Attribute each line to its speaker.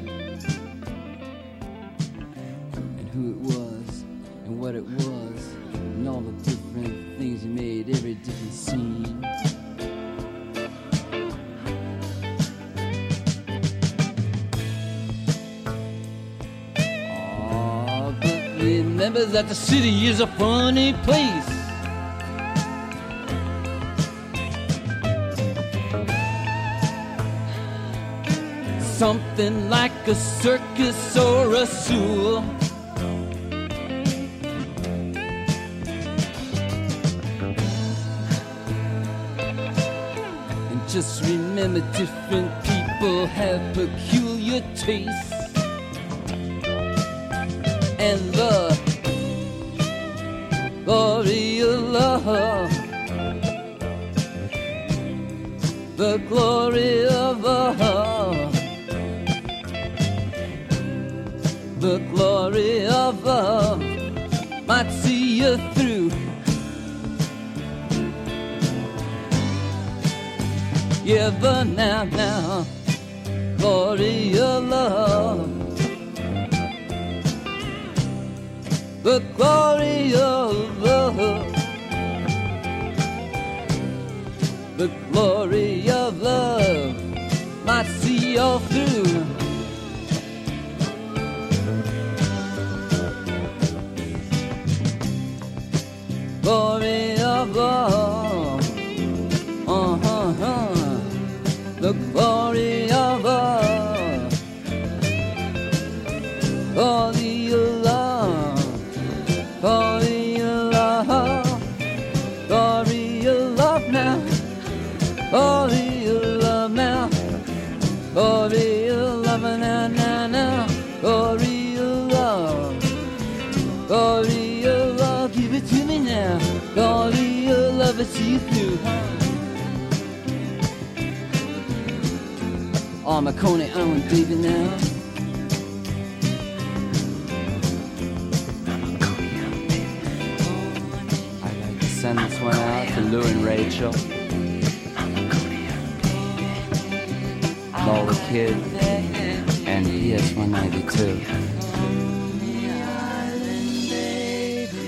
Speaker 1: And who it was, and what it was, and all the different things you made, every different scene. Aw, but remember that the city is a funny place. Something like a circus or a sewer. And just remember different people have peculiar tastes and the glory of love. The glory of love. The glory of love might see you through. Yeah, but now, now, glory of love. the glory of love. The glory of love might see all through. Glory of love. Uh-huh. The glory of love. Glory of love. Glory of love, glory of love now, glory of love now, glory of love now, now, now, glory of love, glory of love, give it to me now, glory of love, it's you through. On my Coney Island, baby, now. I'd like to send this one out to Lou and Rachel. Lola Kid. And PS192.